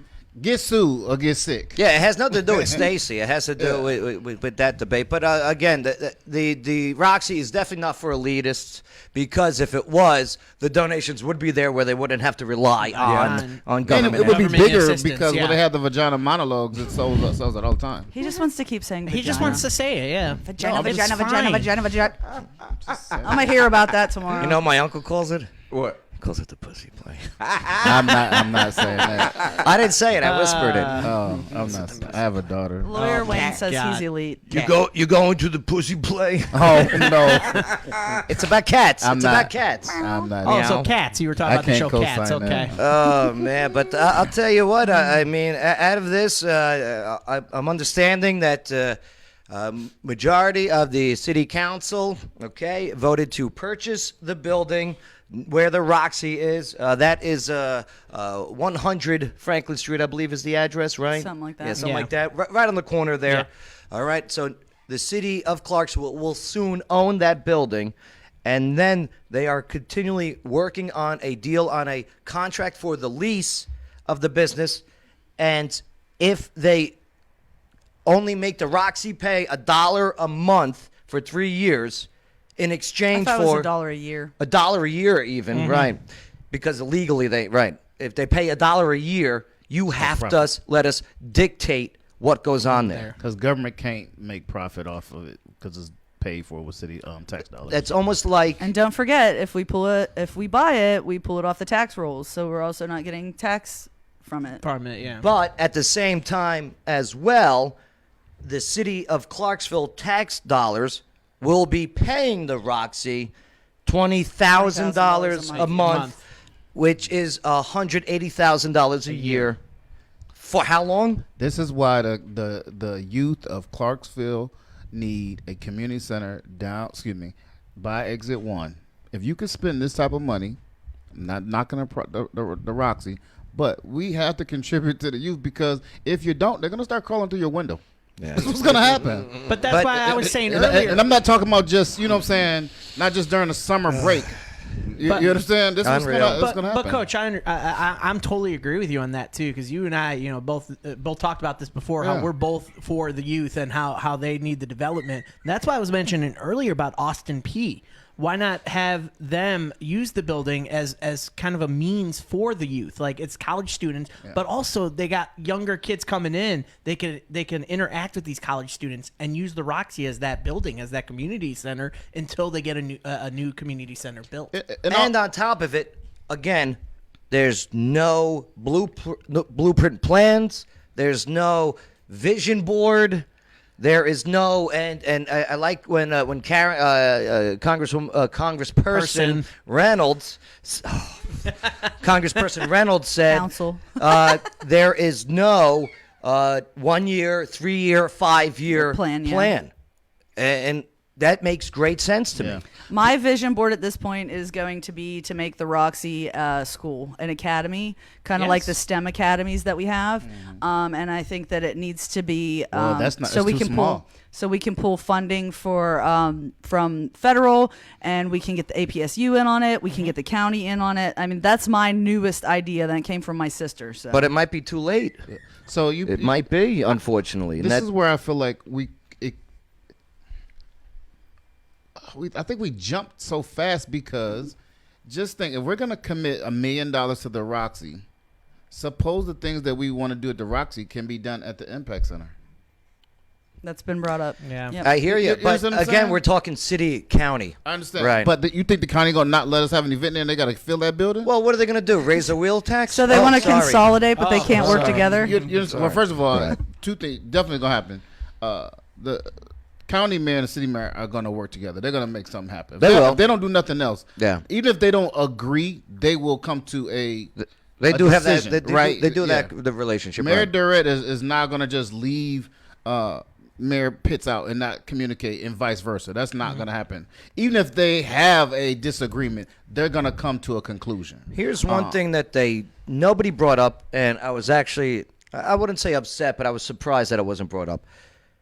get sued or get sick. Yeah, it has nothing to do with Stacy. It has to do with, with, with that debate. But uh, again, the, the the Roxy is definitely not for elitists because if it was, the donations would be there where they wouldn't have to rely on on And government. it, it would be Government bigger assistance, because yeah. when they have the vagina monologues, it sells, it sells it all the time. He just wants to keep saying. He just wants to say it, yeah. Vagina, No, but it's vagina, vagina, fine. vagina, vagina, I'm gonna hear about that tomorrow. you know, what my uncle calls it What? calls it the pussy play. I'm not. I'm not saying that. I didn't say it. I whispered it. Oh, I'm not. saying- I have a daughter. Lawyer Wayne says Oh God. he's elite. You go. You going to the pussy play? Oh no, It's about cats. I'm it's not. about cats. I'm not. Oh, Yeah. so cats. You were talking I about the can't show Cats. co-sign Okay. that. oh man but I i'll tell you what i, I mean a- out of this uh, I, i'm understanding that uh, um, majority of the city council okay voted to purchase the building where the roxy is uh, that is uh, uh, 100 franklin street i believe is the address right Something like that. yeah something Yeah. like that right, right on the corner there Yeah. all right so the city of clarksville will soon own that building and then they are continually working on a deal on a contract for the lease of the business and if they only make the roxy pay a dollar a month for three years in I exchange thought it was for a dollar a year. a dollar a year even right because legally they right if they pay a dollar a year you have to us, let us dictate what goes on there Because government can't make profit off of it because it's paid for with city um, tax dollars. that's almost like And don't forget, if we pull it, if we buy it, we pull it off the tax rolls, so we're also not getting tax from it. Apartment, yeah. But at the same time, as well, the city of Clarksville tax dollars will be paying the Roxy twenty thousand dollars a $20,000 a month, month. which is hundred eighty thousand dollars a year. For how long? This is why the, the the youth of Clarksville need a community center down. Excuse me, by exit one. If you could spend this type of money, I'm not knocking the, pro- the, the the Roxy, but we have to contribute to the youth because if you don't, they're gonna start crawling through your window. That's what's gonna happen. But that's But- why I was saying And, and- earlier. and I'm not talking about just you know what I'm saying, not just during the summer break. You, you understand? This is gonna, Unreal. this but, gonna but happen. coach, I, under- I, I I'm totally agree with you on that too, because you and I, you know, both uh, both talked about this before. Yeah. How we're both for the youth and how how they need the development. And that's why I was mentioning earlier about Austin P. Why not have them use the building as as kind of a means for the youth? Like it's college students, but also they got younger kids coming in. They can they can interact with these college students and use the Roxy as that building as that community center until they get a new uh, a new community center built. and, and and on top of it, again, there's no blueprint, no blueprint plans. There's no vision board. There is no and and I, I like when uh, when Karen uh, uh, Congresswoman uh, Congressperson Person. Reynolds, oh, Congressperson Reynolds said, Counsel. uh, there is no uh, one year, three year, five year Plan, yeah. and, and that makes great sense to me. My vision board at this point is going to be to make the Roxy uh, school an academy, kind of like Yes. the STEM academies that we have. Um, and I think that it needs to be um, Mm. Well, that's not- so it's we too can small. pull so we can pull funding for um, from federal, and we can get the APSU in on it. We Mm-hmm. can get the county in on it. I mean, that's my newest idea that came from my sister. So. But it might be too late. so you It you- might be, unfortunately. And this that- is where I feel like we, it, uh, we, I think we jumped so fast because just think if we're gonna commit a million dollars to the Roxy, suppose the things that we want to do at the Roxy can be done at the Impact Center. that's been brought up. Yeah. Yep. I hear You- you, you know but what I'm again, saying? we're talking city, county. I understand, Right. But the, you think the county gonna not let us have an event there? and They gotta fill that building? Well, what are they going to do? Raise the wheel tax? so they Oh, want to sorry. consolidate, but they can't work Mm-hmm. sorry. together. You- you- well, first of all, two things definitely gonna happen. Uh, the county mayor and the city mayor are gonna work together. They're gonna make something happen. If They will. If they don't do nothing else. Yeah. Even if they don't agree, they will come to a. They a do have decision, that. They do, right? They do Yeah. that. The relationship. Mayor right. Durrett is, is not gonna just leave uh, Mayor Pitts out and not communicate, and vice versa. That's Mm-hmm. not gonna happen. Even if they have a disagreement, they're gonna come to a conclusion. Here's one Uh-huh. thing that they nobody brought up, and I was actually I I wouldn't say upset, but I was surprised that it wasn't brought up.